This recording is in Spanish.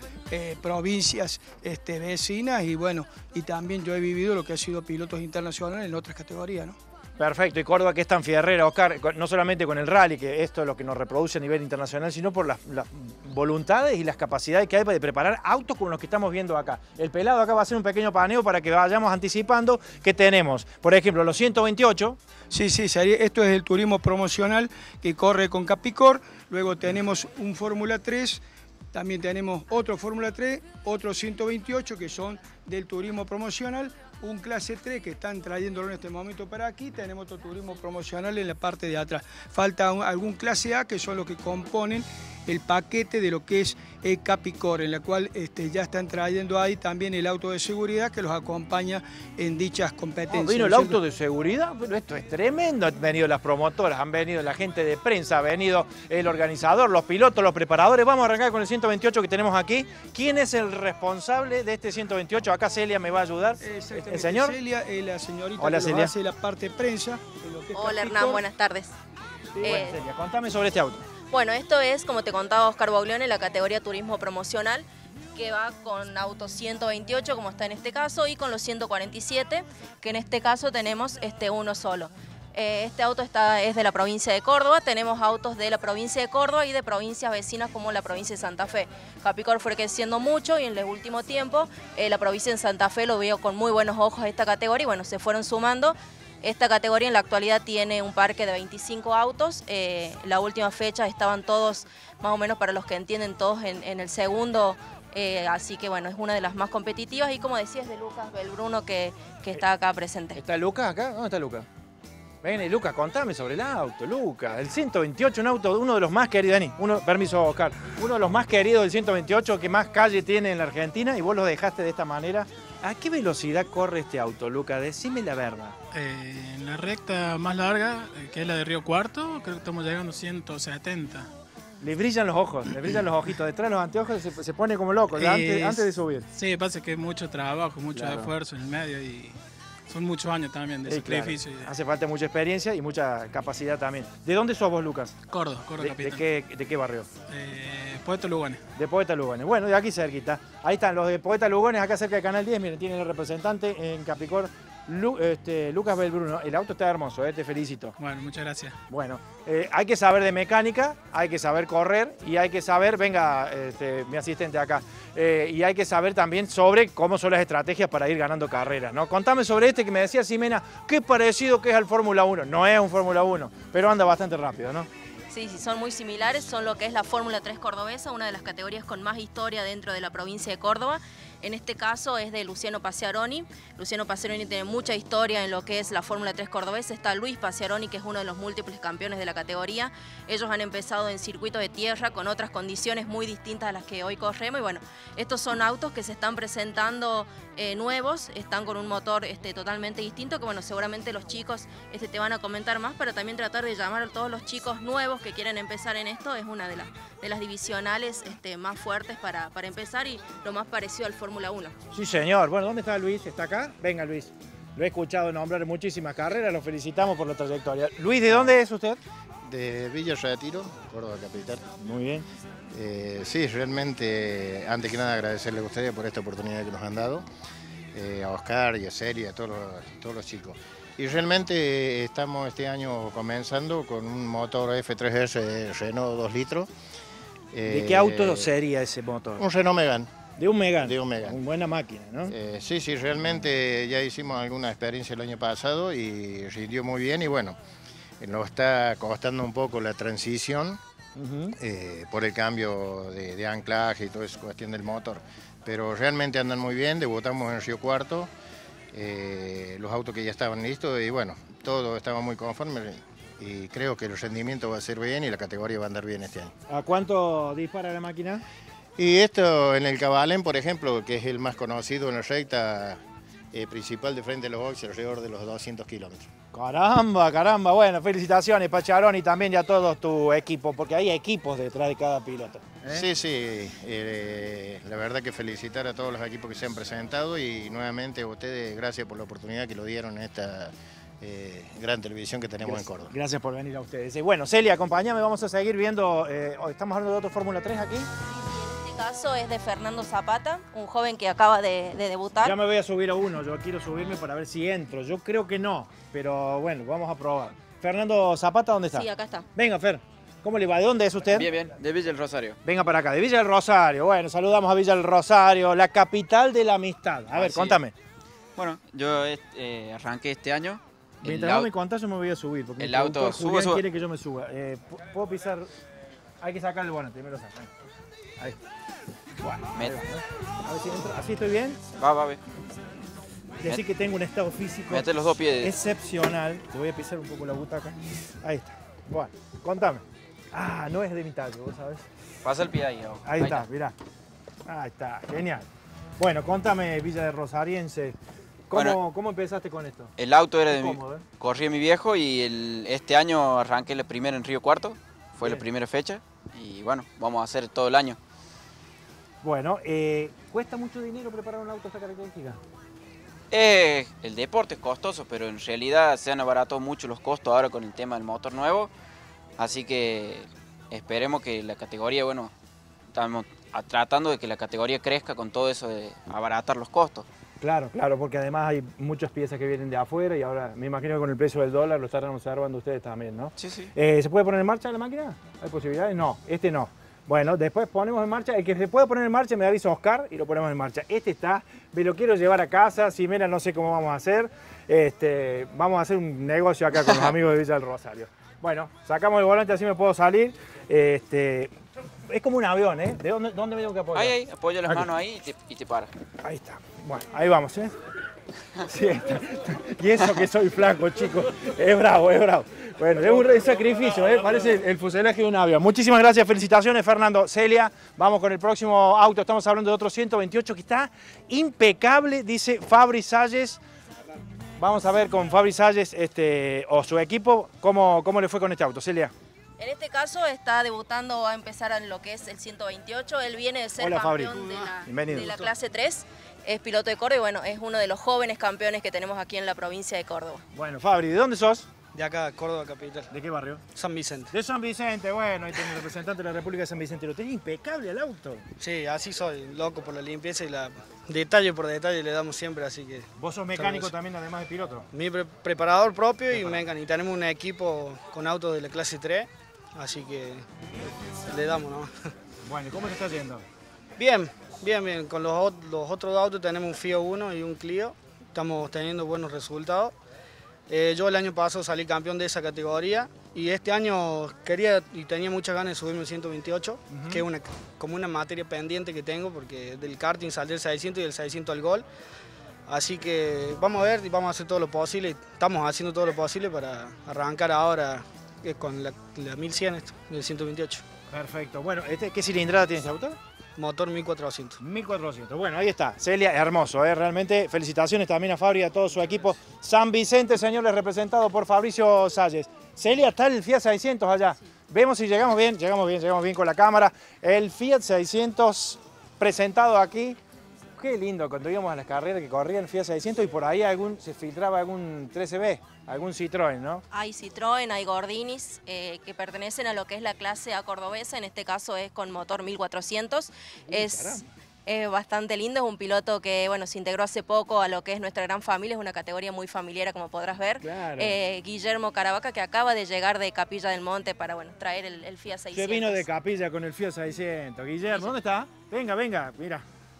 eh, provincias este, vecinas y bueno, y también yo he vivido lo que ha sido pilotos internacionales en otras categorías, ¿no? Perfecto, y Córdoba que es tan fierrera, Oscar, no solamente con el rally, que esto es lo que nos reproduce a nivel internacional, sino por las, voluntades y las capacidades que hay de preparar autos como los que estamos viendo acá. El pelado acá va a hacer un pequeño paneo para que vayamos anticipando que tenemos, por ejemplo, los 128. Sí, sí, esto es el turismo promocional que corre con Capicor, luego tenemos un Fórmula 3, también tenemos otro Fórmula 3, otro 128 que son del turismo promocional, un clase 3 que están trayéndolo en este momento para aquí, tenemos otro turismo promocional en la parte de atrás. Falta algún clase A que son los que componen el paquete de lo que es el Capicor, en la cual este, ya están trayendo ahí también el auto de seguridad que los acompaña en dichas competencias. ¿Vino el auto de seguridad? Pero esto es tremendo. Han venido las promotoras, han venido la gente de prensa, ha venido el organizador, los pilotos, los preparadores. Vamos a arrancar con el 128 que tenemos aquí. ¿Quién es el responsable de este 128? Acá Celia me va a ayudar. ¿El señor? Celia la señorita Hola, que hace la parte de prensa. Hola Hernán, buenas tardes. Eh, Celia, contame sobre este auto. Bueno, esto es, como te contaba Oscar Bauglione, la categoría turismo promocional, que va con autos 128, como está en este caso, y con los 147, que en este caso tenemos este uno solo. Eh, este auto está, es de la provincia de Córdoba, tenemos autos de la provincia de Córdoba y de provincias vecinas como la provincia de Santa Fe. Capicor fue creciendo mucho y en el último tiempo eh, la provincia de Santa Fe lo vio con muy buenos ojos esta categoría y bueno, se fueron sumando esta categoría en la actualidad tiene un parque de 25 autos. Eh, la última fecha estaban todos, más o menos para los que entienden, todos en, el segundo. Eh, así que bueno, es una de las más competitivas y como decías de Lucas Belbruno que, que está acá presente. ¿Está Lucas acá? ¿Dónde está Lucas? Ven, Lucas, contame sobre el auto, Lucas. El 128, un auto, uno de los más queridos, Dani, uno, permiso, Oscar, uno de los más queridos del 128 que más calle tiene en la Argentina y vos lo dejaste de esta manera. ¿A qué velocidad corre este auto, Lucas? Decime la verdad. Eh, en la recta más larga, eh, que es la de Río Cuarto, creo que estamos llegando a 170. Le brillan los ojos, le brillan los ojitos. Detrás de los anteojos se, se pone como loco, antes, de subir. Sí, pasa que es mucho trabajo, mucho esfuerzo en el medio y son muchos años también de sacrificio. Hace falta mucha experiencia y mucha capacidad también. ¿De dónde sos vos, Lucas? Córdoba, Córdoba ¿De, qué, ¿De qué barrio? Eh, Poeta Lugones. De Poeta Lugones. Bueno, de aquí cerquita. Ahí están los de Poeta Lugones, acá cerca del Canal 10. Miren, tienen el representante en Este, Lucas Belbruno, el auto está hermoso, eh, te felicito. Bueno, muchas gracias. Bueno, eh, hay que saber de mecánica, hay que saber correr y hay que saber, venga este, mi asistente acá, eh, y hay que saber también sobre cómo son las estrategias para ir ganando carreras. ¿no? Contame sobre este que me decía Ximena, qué parecido que es al Fórmula 1. No es un Fórmula 1, pero anda bastante rápido, ¿no? Sí, sí, son muy similares, son lo que es la Fórmula 3 cordobesa, una de las categorías con más historia dentro de la provincia de Córdoba. En este caso es de Luciano Paciaroni. Luciano Paciaroni tiene mucha historia en lo que es la Fórmula 3 cordobesa. Está Luis Paciaroni, que es uno de los múltiples campeones de la categoría. Ellos han empezado en circuito de tierra con otras condiciones muy distintas a las que hoy corremos. Y bueno, estos son autos que se están presentando eh, nuevos, están con un motor este, totalmente distinto, que bueno, seguramente los chicos este, te van a comentar más, pero también tratar de llamar a todos los chicos nuevos que quieren empezar en esto. Es una de, de las divisionales este, más fuertes para, para empezar y lo más parecido al Fórmula Sí, señor. Bueno, ¿dónde está Luis? ¿Está acá? Venga, Luis. Lo he escuchado nombrar muchísimas carreras, lo felicitamos por la trayectoria. Luis, ¿de dónde es usted? De Villa Retiro, Córdoba Capital. Muy bien. Eh, sí, realmente, antes que nada agradecerle a ustedes por esta oportunidad que nos han dado, eh, a Oscar y a Celia, a todos los, todos los chicos. Y realmente estamos este año comenzando con un motor F3S Renault 2 litros. ¿De qué auto eh, sería ese motor? Un Renault Megane. De un Megane. De un Megane. Una buena máquina, ¿no? Eh, sí, sí, realmente ya hicimos alguna experiencia el año pasado y rindió muy bien y bueno, nos está costando un poco la transición eh, por el cambio de, anclaje y toda esa cuestión del motor. Pero realmente andan muy bien, debutamos en Río Cuarto, eh, los autos que ya estaban listos y bueno, todo estaba muy conforme y creo que el rendimiento va a ser bien y la categoría va a andar bien este año. ¿A cuánto dispara la máquina? Y esto en el Cabalén, por ejemplo, que es el más conocido en la recta eh, principal de frente a los boxes, alrededor de los 200 kilómetros. Caramba, caramba. Bueno, felicitaciones Pacharón y también ya todo tu equipo, porque hay equipos detrás de cada piloto. ¿eh? Sí, sí. Eh, la verdad que felicitar a todos los equipos que se han presentado y nuevamente a ustedes gracias por la oportunidad que lo dieron en esta eh, gran televisión que tenemos en Córdoba. Gracias por venir a ustedes. Bueno, Celia, acompáñame, vamos a seguir viendo, estamos hablando de otro Fórmula 3 aquí caso es de Fernando Zapata, un joven que acaba de, debutar. Ya me voy a subir a uno, yo quiero subirme para ver si entro. Yo creo que no, pero bueno, vamos a probar. Fernando Zapata, ¿dónde está? Sí, acá está. Venga, Fer. ¿Cómo le va? ¿De dónde es usted? Bien, bien, de Villa del Rosario. Venga para acá, de Villa del Rosario. Bueno, saludamos a Villa del Rosario, la capital de la amistad. A ver, contame. Bueno, yo eh, arranqué este año. Mientras no me contás, yo me voy a subir. Porque el auto Julián quiere que yo me suba. Eh, ¿Puedo pisar? Hay que sacar el volante, primero sacar. Ahí. Bueno, a ver si entro. ¿Así estoy bien? Va, va, bien. Decir que tengo un estado físico Mete los dos pies. excepcional. Te voy a pisar un poco la butaca. Ahí está. Bueno, contame. Ah, no es de mi tallo, ¿vos sabés? Pasa el pie ahí. Ahí, está, mirá. Ahí está, genial. Bueno, contame, Villa de Rosariense. ¿Cómo, ¿Cómo, empezaste con esto? El auto era de mi, ¿eh? corrí mi viejo y el, este año arranqué el primero en Río Cuarto, fue la primera fecha y bueno, vamos a hacer todo el año. Bueno, eh, ¿cuesta mucho dinero preparar un auto de esta característica? Eh, el deporte es costoso, pero en realidad se han abaratado mucho los costos ahora con el tema del motor nuevo. Así que esperemos que la categoría, bueno, estamos tratando de que la categoría crezca con todo eso de abaratar los costos. Claro, claro, porque además hay muchas piezas que vienen de afuera y ahora me imagino que con el precio del dólar lo estarán observando ustedes también, ¿no? Sí, sí. Eh, ¿Se puede poner en marcha la máquina? ¿Hay posibilidades? No, este no. Bueno, después ponemos en marcha, el que se pueda poner en marcha me avisa Oscar y lo ponemos en marcha. Este está, me lo quiero llevar a casa, si mira no sé cómo vamos a hacer, este, vamos a hacer un negocio acá con los amigos de Villa del Rosario. Bueno, sacamos el volante así me puedo salir, este, es como un avión, ¿eh? ¿De dónde, dónde me tengo que apoyar? Ahí, ahí, apoya las manos ahí y te, y te para. Ahí está, bueno, ahí vamos, ¿eh? Sí, y eso que soy flaco, chicos, es bravo, es bravo. Bueno, es un sacrificio, ¿eh? parece el fuselaje de un avión. Muchísimas gracias, felicitaciones Fernando. Celia, vamos con el próximo auto, estamos hablando de otro 128 que está impecable, dice Fabri Salles. Vamos a ver con Fabri Salles este, o su equipo cómo, cómo le fue con este auto. Celia. En este caso está debutando, va a empezar en lo que es el 128. Él viene de ser campeón de la, de la, clase 3. Es piloto de Córdoba y bueno, es uno de los jóvenes campeones que tenemos aquí en la provincia de Córdoba. Bueno, Fabri, ¿de dónde sos? De acá, Córdoba Capital. ¿De qué barrio? San Vicente. De San Vicente, bueno, ahí tiene el representante de la República de San Vicente. Lo tiene impecable el auto. Sí, así soy, loco por la limpieza y la detalle por detalle le damos siempre, así que... ¿Vos sos mecánico también, además de piloto? Mi preparador propio y mecánico. Tenemos un equipo con autos de la clase 3, así que le damos, ¿no? Bueno, ¿y cómo se está yendo? Bien, bien, bien. Con los, los otros autos tenemos un FIO 1 y un Clio. Estamos teniendo buenos resultados. Eh, yo el año pasado salí campeón de esa categoría y este año quería y tenía muchas ganas de subirme al 128, que es una, como una materia pendiente que tengo porque del karting salí el 600 y el 600 al gol. Así que vamos a ver y vamos a hacer todo lo posible, estamos haciendo todo lo posible para arrancar ahora eh, con la, 1100 del 128. Perfecto. Bueno, este, ¿qué cilindrada tiene este auto? Motor 1400. 1400. Bueno, ahí está. Celia, hermoso, ¿eh? realmente. Felicitaciones también a Fabri y a todo su equipo. San Vicente, señores, representado por Fabricio Salles. Celia, está el Fiat 600 allá. Vemos si llegamos bien, llegamos bien, llegamos bien con la cámara. El Fiat 600 presentado aquí Qué lindo cuando íbamos a las carreras que corría el Fiat 600 y por ahí algún, se filtraba algún 13B, algún Citroën, ¿no? Hay Citroën, hay Gordinis eh, que pertenecen a lo que es la clase A cordobesa, en este caso es con motor 1400. es bastante lindo, es un piloto que bueno se integró hace poco a lo que es nuestra gran familia, es una categoría muy familiar como podrás ver. Eh, Guillermo Caravaca que acaba de llegar de Capilla del Monte para bueno traer el, Fiat 600. Que vino de Capilla con el Fiat 600. Guillermo, ¿dónde está? Venga, venga, mira.